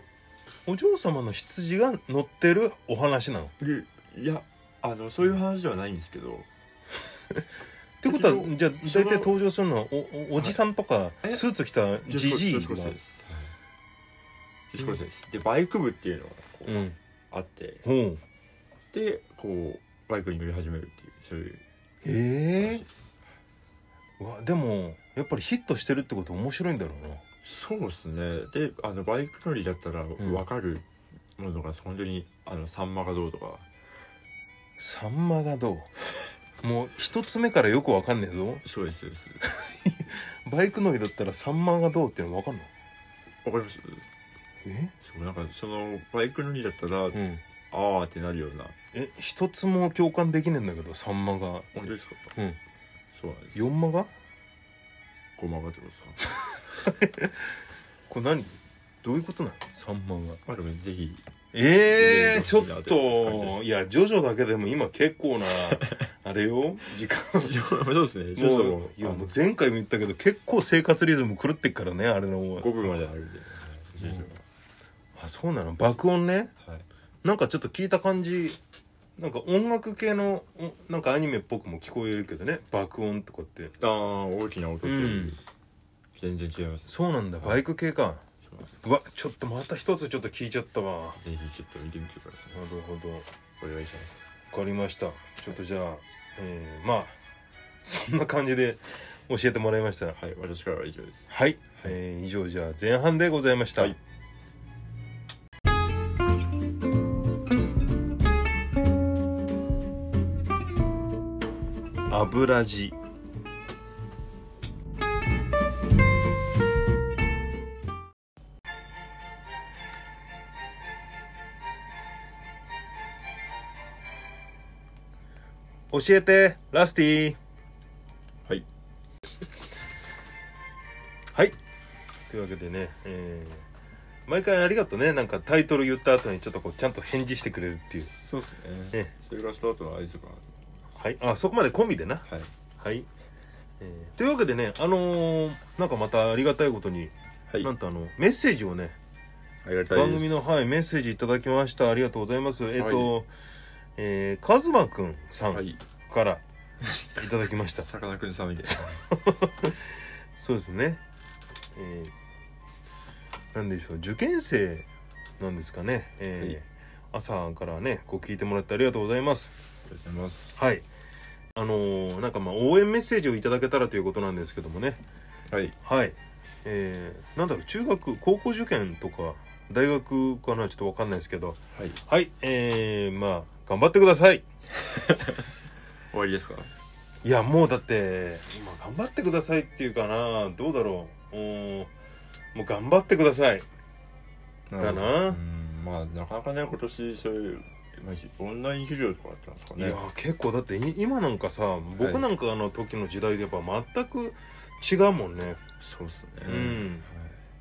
お嬢様の羊が乗ってるお話なのっでいやあのそういう話ではないんですけどてことえはじゃあそ大の体登場するのはおおおじさんとかえスーツ着たじじい女子高が生です女子高生です、でバイク部っていうのがこううんあってほうでこうバイクに乗り始めるっていうそういう話えですえわでもやっぱりヒットしてるってこと面白いんだろうなそうですねであのバイク乗りだったらん分かるものが本当にあのサンマがどうとかサンマがど うもう一つ目からよくわかんねえぞそうですそうですバイク乗りだったらサンマがどうっていうのわかんのわかりますえそうなんかそのバイク乗りだったらうんあーってなるようなえ一つも共感できねえんだけどサンマが本当ですかうんそうなんですよ4マがごまがってことですかこれ何どういうことなのサンマがまあでもぜひ えええちょっちょっといやジョジョだけでも今結構 なあれよ時間いやそうですねちょっもともうういやあのもう前回も言ったけど結構生活リズム狂ってっからねあれの5分まであるんでうん住所あそうなの爆音ねがはいなんかちょっと聞いた感じなんか音楽系のおなんかアニメっぽくも聞こえるけどね爆音とかってああ大きな音っていうよりうん全然違いますそうなんだバイク系かそうなんですうわちょっとまた一つちょっと聞いちゃったわぜひちょっと見てみてくださなるほどいお願いします分かりましたちょっとじゃあ、えーまあそんな感じで教えてもらいましたはい私からは以上ですはい、えー以上じゃあ前半でございました、はい油地教えてラスティはいはいというわけでね、えー毎回ありがとうねなんかタイトル言った後にちょっとこうちゃんと返事してくれるっていうそうですねえそれからスタートはあいつかはいあそこまでコンビでななはいはい、えーというわけでねあのーなんかまたありがたいことに、はいなんとあのメッセージをねありがたいです番組の、はい、メッセージいただきましたありがとうございますえっ、と、はえー、カズマくんさはんいからいただきました、さかなクンさんみたいそうですねえー、なんでしょう受験生なんですかね、えー朝からねこう聞いてもらってありがとうございますありがとうございますはいあのーなんかまあ応援メッセージをいただけたらということなんですけどもねはいはい、えー、なんだろう中学高校受験とか大学かなちょっとわかんないですけどはいはいえー、まあ頑張ってください終わりですかいやもうだって今頑張ってくださいっていうかなどうだろううーんもう頑張ってくださいだなうんまあなかなかね今年そういうまあひオンライン授業とかあったんですかいねやー結構だってい今なんかさ僕なんかの時の時代でやっぱ全く違うもんねそうっすねうん